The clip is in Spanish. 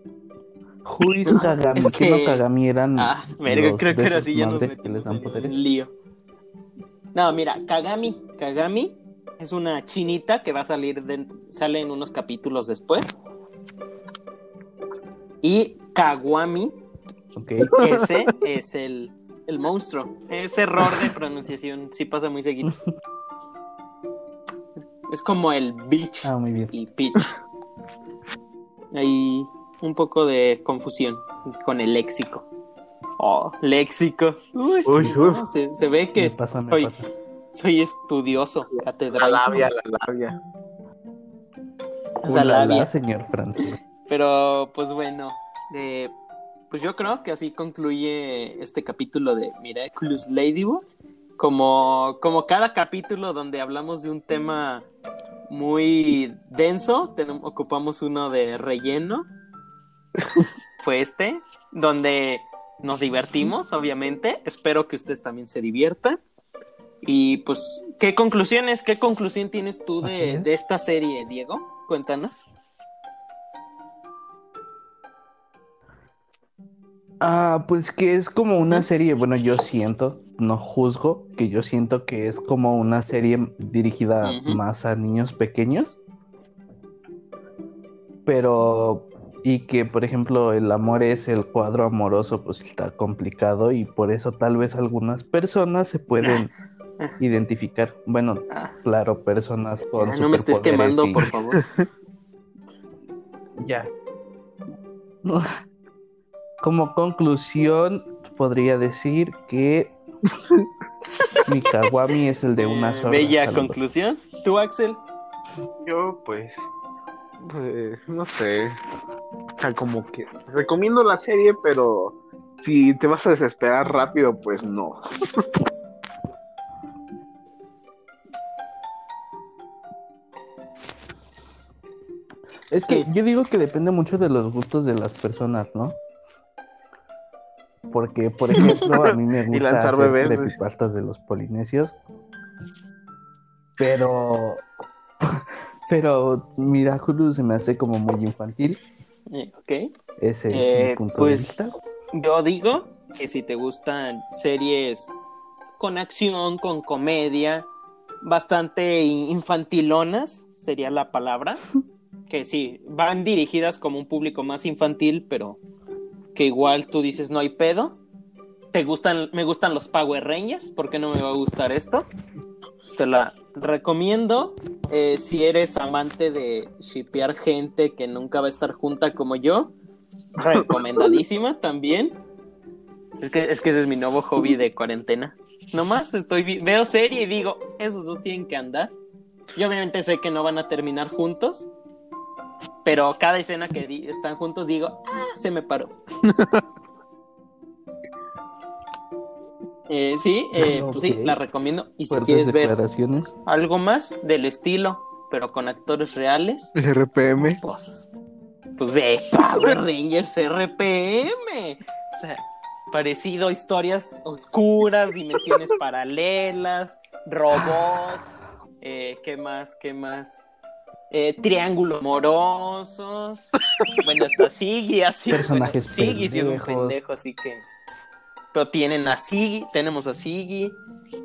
Who is Kagami? Es ¿Qué no que- Kagami eran? Ah, verga, creo que ahora sí ya nos madres que metimos les dan en poderes? un lío. No, mira, Kagami, Kagami es una chinita que va a salir, de, sale en unos capítulos después. Y Kawami, Ok. ese es el, el monstruo. Ese error de pronunciación sí pasa muy seguido. Es como el bitch Ah, muy bien. y pitch. Hay un poco de confusión con el léxico. Oh, léxico. Uy, Uy, uy. no, se, se ve que Me pasa, me soy, soy estudioso, La catedrático. labia, la labia. Ulala, labia. señor Francis. Pero, pues bueno, eh, pues yo creo que así concluye este capítulo de Miraculous Ladybug. Como, como cada capítulo donde hablamos de un tema muy denso, tenemos, ocupamos uno de relleno. Fue este, donde nos divertimos, obviamente. Espero que ustedes también se diviertan. Y pues ¿Qué conclusiones, qué conclusión tienes tú de, de esta serie, Diego? Cuéntanos. Ah, pues que es como una serie, bueno, yo siento, no juzgo, que yo siento que es como una serie dirigida más a niños pequeños. Pero, y que por ejemplo el amor es el cuadro amoroso, pues está complicado y por eso tal vez algunas personas se pueden identificar. Bueno, Ah, claro, personas con ah, no me estés quemando, y- por favor. Ya. Como conclusión, podría decir que mi Kawami es el de una Eh, sola. Bella Saludos. conclusión. ¿Tú, Axel? Yo, pues, pues, no sé. O sea, como que recomiendo la serie, pero si te vas a desesperar rápido, pues no. Es que yo digo que depende mucho de los gustos de las personas, ¿no? Porque, por ejemplo, a mí me gusta lanzar hacer bebés, de los polinesios. Pero, pero Miraculous se me hace como muy infantil. Eh, ok. Ese es Eh, mi punto pues, de vista. Yo digo que si te gustan series con acción, con comedia, bastante infantilonas, sería la palabra. Que sí, van dirigidas como un público más infantil, pero que igual tú dices no hay pedo. Te gustan, me gustan los Power Rangers, ¿por qué no me va a gustar esto? Te la recomiendo. eh, si eres amante de shipear gente que nunca va a estar junta como yo, recomendadísima también. Es que, es que ese es mi nuevo hobby de cuarentena. Nomás estoy veo serie y digo, esos dos tienen que andar. Yo obviamente sé que no van a terminar juntos, pero cada escena que están juntos digo, ah, se me paró. Eh, sí, eh, pues sí, la recomiendo. Y si quieres ver algo más del estilo, pero con actores reales, RPM. pues, pues ve Power Rangers RPM. O sea, parecido a historias oscuras, dimensiones paralelas, robots, eh, ¿qué más? ¿Qué más? Eh, triángulos amorosos. Bueno, está Siggy, así. Personajes bueno, Siggy sí es un pendejo, así que. Pero tienen a Siggy, tenemos a Siggy.